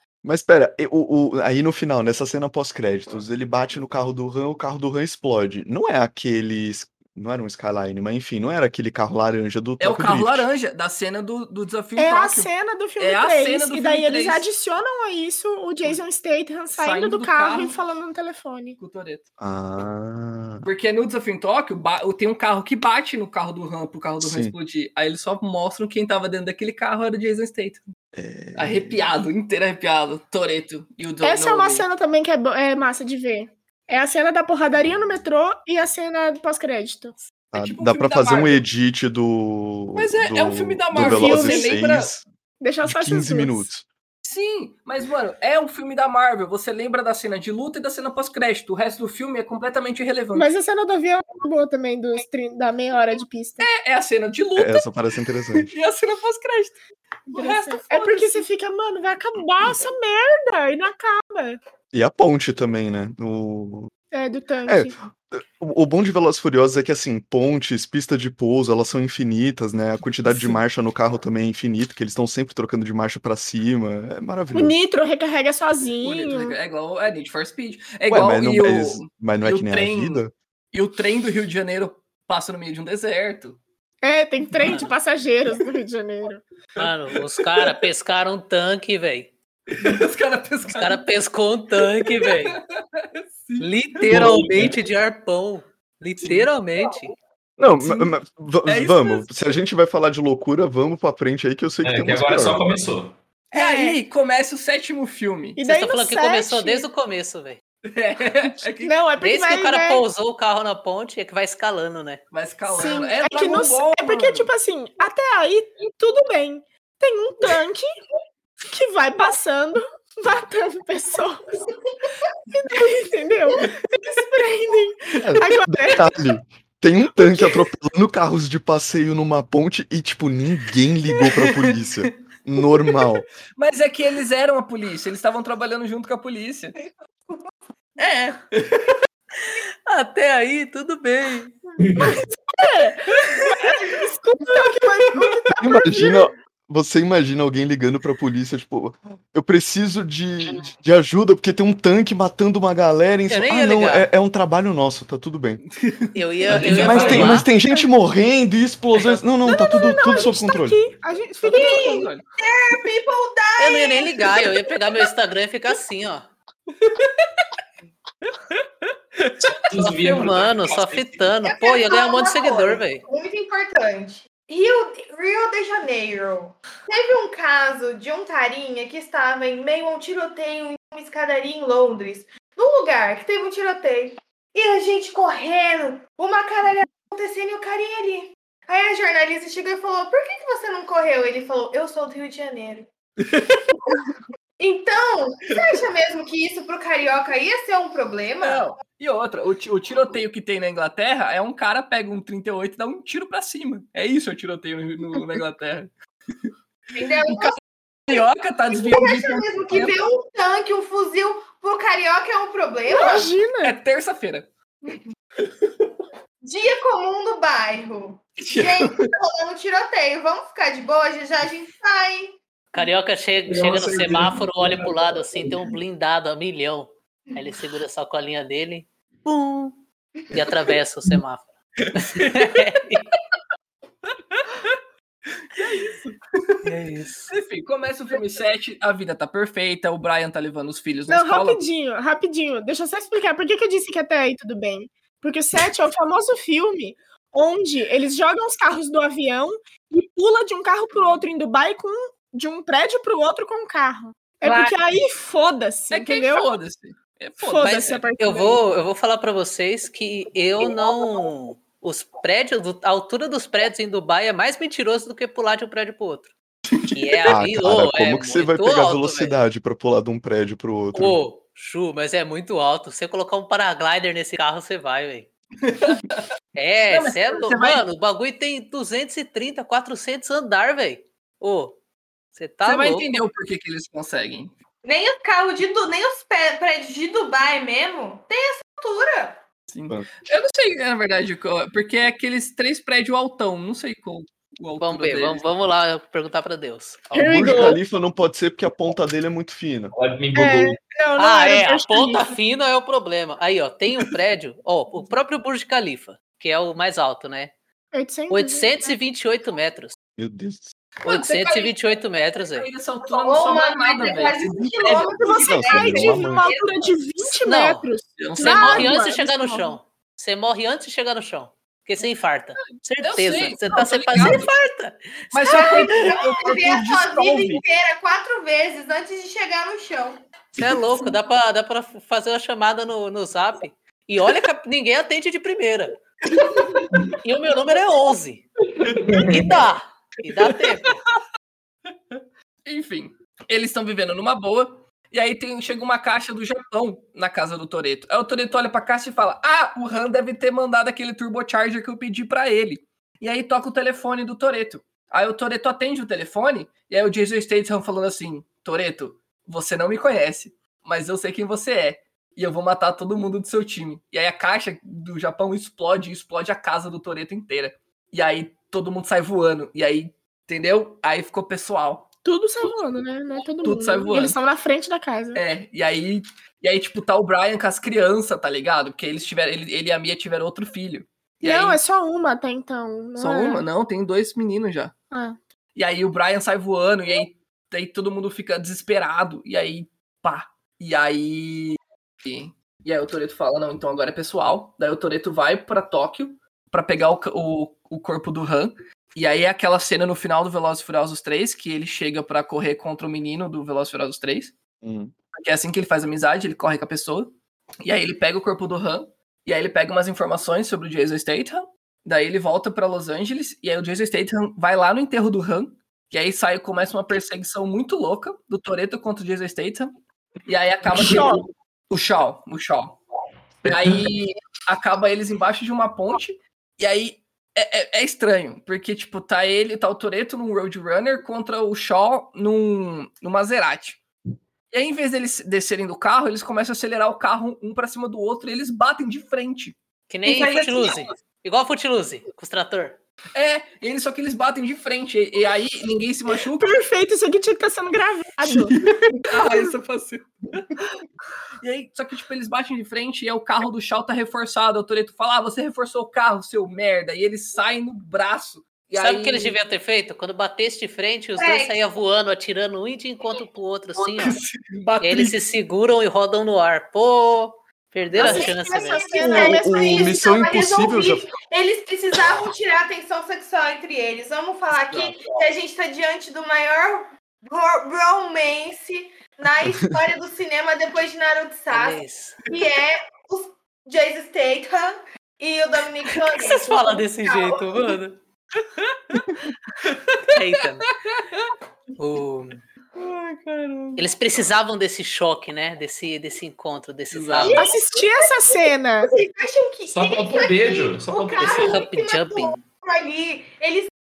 Mas pera, e- o, o- aí no final, nessa cena pós-créditos, ele bate no carro do Han, o carro do Han explode. Não é aqueles Não era um Skyline, mas enfim, não era aquele carro laranja do É o Tokyo carro Drift. laranja da cena do, do desafio É a Tóquio. cena do filme É a 3. cena do e daí filme eles três. adicionam a isso o Jason Statham saindo, Saindo do, do carro, carro. e falando no telefone. com o Toretto. Ah, Porque no desafio em Tóquio, ba- tem um carro que bate no carro do Ram, pro carro do Ram Sim. explodir. Aí eles só mostram quem tava dentro daquele carro era o Jason Statham. é... Arrepiado, inteiro arrepiado. Toreto e o John Essa é uma Nolan. cena também que é, bo- é massa de ver. É a cena da porradaria no metrô e a cena do pós-crédito. É Ah, tipo um Dá filme pra da fazer um Marvel. edit do. Mas é- do, é um filme da do Marvel, né? Velozes você 6 lembra- Deixa eu de só essas 15 duas. minutos. Sim, mas, mano, é um filme da Marvel. Você lembra da cena de luta e da cena pós-crédito. O resto do filme é completamente irrelevante. Mas a cena do avião é muito boa também, dos, trin- da meia hora de pista. É a cena de luta Essa parece interessante. e a cena pós-crédito. O resto, Interessante. é porque foda-se. você fica, mano, vai acabar essa merda e não acaba. E a ponte também, né? O, É, do tanque. É, o o bom de Velozes e Furiosos é que, assim, pontes, pista de pouso, elas são infinitas, né? A quantidade de Sim. marcha no carro também é infinita, que eles estão sempre trocando de marcha pra cima. É O maravilhoso. nitro recarrega Bonito, sozinho. É igual a Need for Speed. É Ué, igual mas não, e, o, mas- mas não é e o que nem trem- a vida? e o trem do Rio de Janeiro passa no meio de um deserto. É, tem trem de passageiros no Rio de Janeiro. Mano, os caras pescaram um tanque, velho. Os caras Os pescaram. caras pescou um tanque, velho. Sim. né? Literalmente de arpão. Literalmente. Não, Sim. ma- ma- va- É isso vamos. mesmo. Se a gente vai falar de loucura, vamos pra frente aí, que eu sei que É, tem que umas agora pior. só começou. É. E aí começa o sétimo filme. E Você daí tá no falando que começou sete- desde o começo, velho. É, é que Não, é porque Desde vai, que o cara vai- pousou o carro na ponte, é que vai escalando, né? vai escalando. Sim, é, é, que Dragon não... Ball, é porque, mano. tipo assim, até aí tudo bem. Tem um tanque que vai passando, matando pessoas. E daí, entendeu? Eles prendem. Agora, É, Detalhe, tem um tanque atropelando carros de passeio numa ponte e, tipo, ninguém ligou pra polícia. Normal. Mas é que eles eram a polícia, eles estavam trabalhando junto com a polícia. É. Até aí, tudo bem. Imagina, você imagina alguém ligando pra polícia, tipo, eu preciso de, de ajuda porque tem um tanque matando uma galera. Em... Eu nem Ah, ia não, ligar. é, é um trabalho nosso, tá tudo bem. Eu ia, eu ia Mas tem, falar, mas tem gente morrendo e explosões. Não, não, tá tudo, tudo sob controle. aqui, a gente fica People da tá eu não ia nem ligar, eu ia pegar meu Instagram e ficar assim, ó. Só né? filmando, só fitando. Pô, ia ganhar um monte de seguidor, velho. muito importante. Rio, Rio de Janeiro. Teve um caso de um carinha que estava em meio a um tiroteio em uma escadaria em Londres. Num lugar que teve um tiroteio. E a gente correndo, uma caralhada acontecendo e o carinha ali. Aí a jornalista chegou e falou: Por que, que você não correu? Ele falou: Eu sou do Rio de Janeiro. então, você acha mesmo que isso pro carioca ia ser um problema? Não. E outra, o, ti- o tiroteio que tem na Inglaterra é um cara pega um 38 e dá um tiro pra cima. É isso o tiroteio no, no- na Inglaterra. Entendeu? Carioca tá desviando de mesmo que ver um tanque, um fuzil pro carioca é um problema? imagina. É terça-feira. Dia comum do bairro. Gente, tá rolando tiroteio. Vamos ficar de boa? Já já a gente sai. Carioca chega, chega no Nossa, eu vi. semáforo, olha pro lado assim, tem um blindado a milhão. Aí ele segura só com a linha dele, pum, e atravessa o semáforo. é isso. Enfim, começa o filme 7, a vida tá perfeita, o Brian tá levando os filhos na Não, escola. rapidinho, rapidinho. Deixa eu só explicar por que, que eu disse que até aí tudo bem. Porque o 7 é o famoso filme onde eles jogam os carros do avião e pula de um carro pro outro em Dubai com de um prédio pro outro com um carro. É Claro. porque aí foda-se, É quem entendeu? foda-se. É Foda-se foda-se. a partir Eu daí. vou, eu vou falar pra vocês que eu não. Os prédios, do- a altura dos prédios em Dubai é mais mentiroso do que pular de um prédio pro outro. Que é Ah, ali, cara, ô, como é que você vai muito pegar alto, velho. velocidade pra pular de um prédio pro outro? Ô, Chu, mas é muito alto. Você colocar um paraglider nesse carro, você vai, velho. É, Não, mas você é louco. você vai- Mano, o bagulho tem 230, 400 andar, velho. Ô, você tá Você vai louco. entender o porquê que eles conseguem. Nem os carros de Du- nem os pé- prédios de Dubai mesmo tem essa altura. Sim. Tá. Eu não sei, na verdade, qual- porque é aqueles três prédios altão, não sei qual. o altura Vamos ver, deles. vamos, vamos lá perguntar pra Deus. O Here we Burj go. Khalifa não pode ser porque a ponta dele é muito fina. Me bugou. Não, não Ah, era é, a Burj ponta Khalifa. Uhum. fina é o problema. Aí, ó, tem um prédio, ó, o próprio Burj Khalifa. que é o mais alto, né? 800, 828 metros. Meu Deus. do céu. Mano, você 828 metros, velho. Nessa altura não Ô, sobra mano, nada, mas é quase velho. um quilômetro. Você Não, você cai de viu a mãe. uma altura de 20 Não. metros. Eu Você sei, Nada, morre antes de mano, chegar no isso chão. Você morre antes de chegar no chão. Porque você infarta. Certeza. sei, Você não, tá tô separado. Você ligado. infarta. Mas só que eu Eu cortei vivi a sua vida dissolve. inteira quatro vezes antes de chegar no chão. Você é louco. Dá pra, dá pra fazer uma chamada no, no zap. E olha que a- ninguém atende de primeira. E o meu número é 11. E dá. E dá tempo. Enfim, eles estão vivendo numa boa. E aí tem, chega uma caixa do Japão na casa do Toreto. Aí o Toreto olha pra caixa e fala: Ah, o Han deve ter mandado aquele turbocharger que eu pedi pra ele. E aí toca o telefone do Toreto. Aí o Toreto atende o telefone. E aí o Jason Statham falando assim: Toreto, você não me conhece, mas eu sei quem você é. E eu vou matar todo mundo do seu time. E aí a caixa do Japão explode e explode a casa do Toreto inteira. E aí todo mundo sai voando. E aí, entendeu? Aí ficou pessoal. Tudo sai voando, né? Não é todo Tudo mundo. sai E voando. Eles estão na frente da casa. É, e aí, e aí, tipo, tá o Brian com as crianças, tá ligado? Porque eles tiveram, ele, ele e a Mia tiveram outro filho. E não, aí, é só uma até então. não só é? uma? Não, tem dois meninos já. Ah. E aí o Brian sai voando, e aí, aí todo mundo fica desesperado. E aí, pá. E aí. E, e aí o Toreto fala, não, então agora é pessoal. Daí o Toreto vai pra Tóquio pra pegar o, ca- o, o corpo do Han. E aí é aquela cena no final do Velozes e Furiosos 3, que ele chega pra correr contra o menino do Velozes e Furiosos 3. Hum. Porque é assim que ele faz amizade, ele corre com a pessoa. E aí ele pega o corpo do Han. E aí ele pega umas informações sobre o Jason Statham. Daí ele volta pra Los Angeles. E aí o Jason Statham vai lá no enterro do Han. E aí sai, começa uma perseguição muito louca do Toreto contra o Jason Statham. E aí acaba que. Shaw. O Shaw, o Shaw. E É, aí acaba eles embaixo de uma ponte. E aí é, é- é estranho, porque, tipo, tá ele, tá o Toreto num Roadrunner contra o Shaw num, num Maserati. E aí, em vez deles descerem do carro, eles começam a acelerar o carro um pra cima do outro e eles batem de frente. Que nem Isso aí é Footloose. Igual Footloose, com os trator. É, e eles só que eles batem de frente. E, e aí ninguém se machuca. Perfeito, isso aqui tinha que estar sendo gravado. ah, isso eu faço. E aí, só que, tipo, eles batem de frente e aí o carro do Shaw tá reforçado. O Toreto fala: Ah, você reforçou o carro, seu merda. E eles saem no braço. E Sabe aí... o que eles deviam ter feito? Quando batesse de frente, os É. dois saíam voando, atirando um de encontro pro outro, assim, ó. E aí batem? eles se seguram e rodam no ar. Pô, Tá perderam Nossa, a chance, essa assim velho. cena, né? O- um essa o aí, Missão tava Impossível já- resolvido. Eles precisavam tirar a tensão sexual entre eles. Vamos falar aqui que a gente está diante do maior bro- bromance na história do cinema depois de Naruto Sasuke, Mas- que é o Jason Statham e o Dominic Por é que vocês falam desse jeito, mano? Eita. O- Eles precisavam desse choque, né? Desse, desse encontro, desse Exato. salto. Assistir essa cena. Vocês acham que Só ele falta um foi beijo, só o falta um cara- beijo. Hop jumping. ali, eles